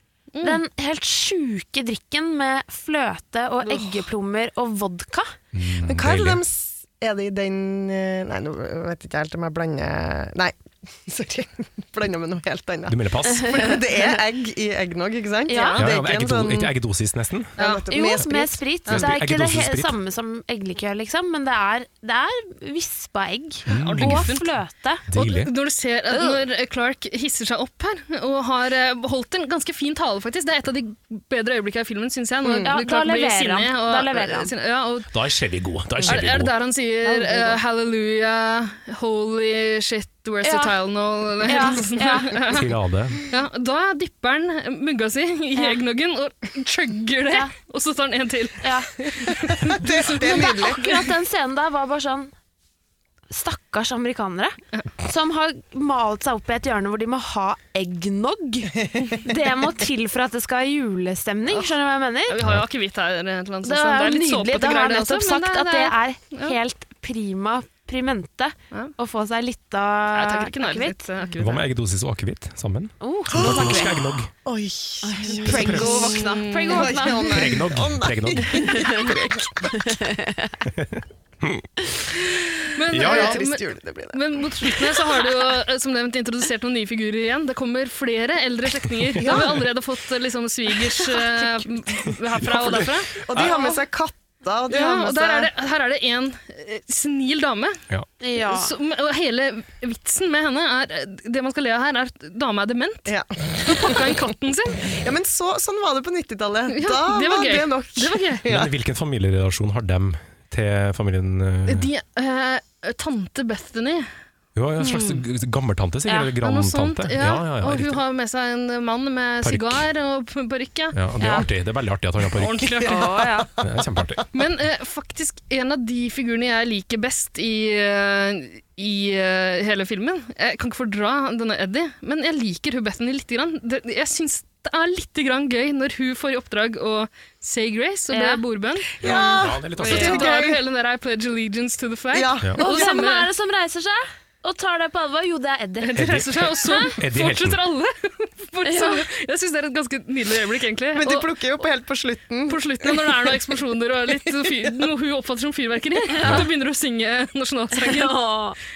Den helt sjuke drikken med fløte og eggeplommer og vodka. Men hva er Mm, det Deilig. de s- Er det i den eh, Nei, nå vet jeg ikke helt om jeg blander Nei, sorry. Blander med noe helt annet. Du melder pass? For det er egg i eggnog, ikke sant? Ja. Ja, Det ja, er men ikke en eggedo, sånn Ikke eggedosis, nesten? Ja, nettopp. Jo, Med med sprit. sprit. Det er Sprit. ikke det Eggedose he sprit. samme som eggelikør, liksom, men det er, det er vispa egg. Ordentlig Og guffent. fløte. Og Deilig. når du ser at når Clark hisser seg opp her, og har eh, holdt en ganske fin tale, faktisk Det er et av de bedre øyeblikkene i filmen, syns jeg. Når Mm. Ja, da Clark blir leverer sinne han. og- Da leverer han. sinne- Ja, og Da er Chevy god. Da er er, Chevy er det god. der han sier eh, 'hallelujah, holy shit, where's Ja. the Tylenol'? eller Ja, noe sånt. ja. Tirade. Ja, da dipper han mugga si i eggnoggen og chugger det, Ja. og så tar han en til. ja. Det, det er nydelig. Akkurat den scenen der var bare sånn Stakkars amerikanere som har malt seg opp i et hjørne hvor de må ha eggnog. Det må til for at det skal ha julestemning, skjønner du hva jeg Ja, mener? vi har jo akevitt her, et eller annet, sånt, Det så er det er jo litt nydelig. såpete Da har greier, jeg nettopp men eh, sagt at det er helt prima primente Ja. å få seg litt Jeg av takker ikke nærmest litt eh, akevitt. Hva med eggedosis og akevitt sammen? Oh, Norsk eggnog. Oi. Prego våkna. Prego våkna. Pregnog. Pregnog. Men, Ja, ja. eh, men- Trist jul, det blir det. Men mot slutten her så har du jo eh, som nevnt introdusert noen nye figurer igjen. Det kommer flere eldre slektninger. Da har vi allerede fått eh, liksom svigers eh, herfra og derfra. Og de har med seg katter, og de Ja, har med og der er seg det, her er det en eh, senil dame. Ja. Som, og hele vitsen med henne er eh, Det man skal le av her, er at dama er dement. ja. Pakka inn katten sin. ja, men så, sånn var det på 90-tallet. Ja, da det var var, gøy. det nok. Det var gøy. Men hvilken familierelasjon har dem til familien eh, De, eh, tante Bethany Hun har en slags g- gammeltante, sikkert. Ja, Eller eller noe sånt. grandtante. Ja, og riktig. hun har med seg en mann med Parykk. sigar og p- parykk. Ja. ja, det er Ja. artig. Det er veldig artig at han har parykk. Ordentlig. Å, ja. Det er Kjempeartig. Men eh, faktisk en av de figurene jeg liker best i, eh, i eh, hele filmen Jeg kan ikke fordra denne Eddie, men jeg liker hun Bethany litt. Grann. Det, jeg syns det er litt grann gøy når hun får i oppdrag å say grace og be Ja. bordbønn. Ja, Ah, det er litt Så artig. Ja. drar hun hele den der I pledge allegiance to the flag. Ja. Ja. Og Og hvem samme er det som reiser seg og tar det på alvor? Jo, det er Eddie. de reiser seg, og så Eddie Helten. fortsetter alle. For samme- Jeg syns det er et ganske nydelig øyeblikk, egentlig. Men de Og- plukker jo opp helt på slutten. på slutten, når det er noen eksplosjoner og litt fyr, noe hun oppfatter som fyrverkeri, da begynner hun å synge nasjonalsangen. Å.